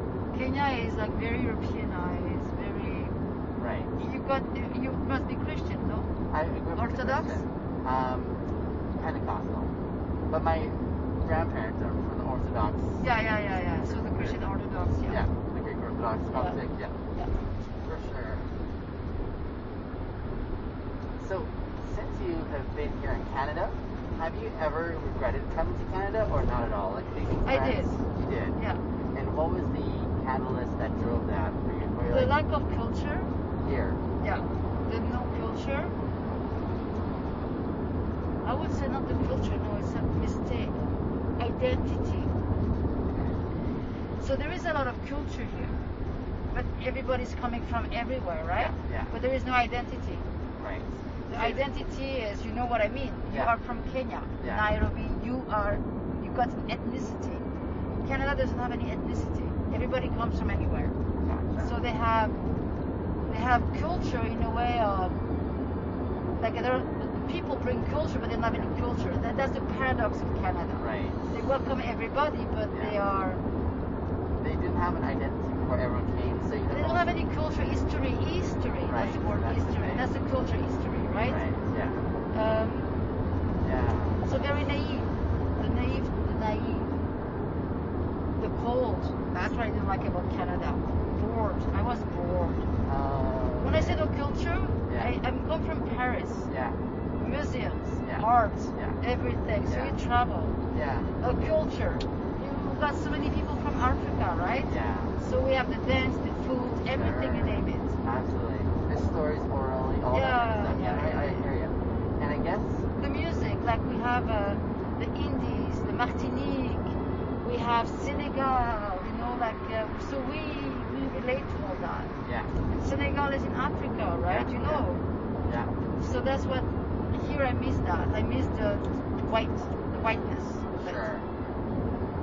Kenya is like very Europeanized, very. Right. You got. You must be Christian, no? I grew up Orthodox? Christian, um, Pentecostal. But my grandparents are from the Orthodox. Yeah, yeah, yeah, yeah. So the Christian Orthodox, yeah. Yeah, the Greek Orthodox Coptic. Yeah. Yeah. For sure. So, since you have been here in Canada, have you ever regretted coming to Canada or not at all? Like making I friends? You did. Oh, Yeah. And what was the catalyst that drove that for you? For The you like lack of culture, here? yeah. The no culture. I would say not the culture, no, it's a mistake. Identity. So there is a lot of culture here. But everybody's coming from everywhere, right? Yeah, yeah. But there is no identity. Right. The identity is, you know what I mean. You Yeah. are from Kenya, Yeah. Nairobi. You are, you got an ethnicity. Canada doesn't have any ethnicity. Everybody comes from anywhere. Gotcha. So they have, they have culture in a way of, like there are, people bring culture, but they don't have any culture. That, that's the paradox of Canada. right. They welcome everybody, but they Yeah. are, They didn't have an identity before everyone came, so you they don't don't know- have any culture, history, history. Right, That's the word, that's the history. thing. that's the culture, history, right? Right. Yeah. Um, Yeah. So very naive. The naive, the naive, the cold. That's what I didn't like about Canada. Bored. I was bored. Uh, When I say no culture, Yeah. I, I'm come from Paris. yeah. Museums, Yeah. art, Yeah. everything. So Yeah. you travel. Yeah. A culture. You got so many people from Africa, right? Yeah. So we have the dance, the food, everything you Sure. name it. Absolutely. The stories orally, all Yeah, that kind of stuff. yeah, I, yeah. I hear you. And I guess, the music. Like we have uh, the Indies, the Martinique, we have Senegal. You know, like uh, so we we relate to all that. yeah, And Senegal is in Africa, right? Yeah, You know. yeah, So that's what here I miss that. I miss the white, the whiteness, like sure.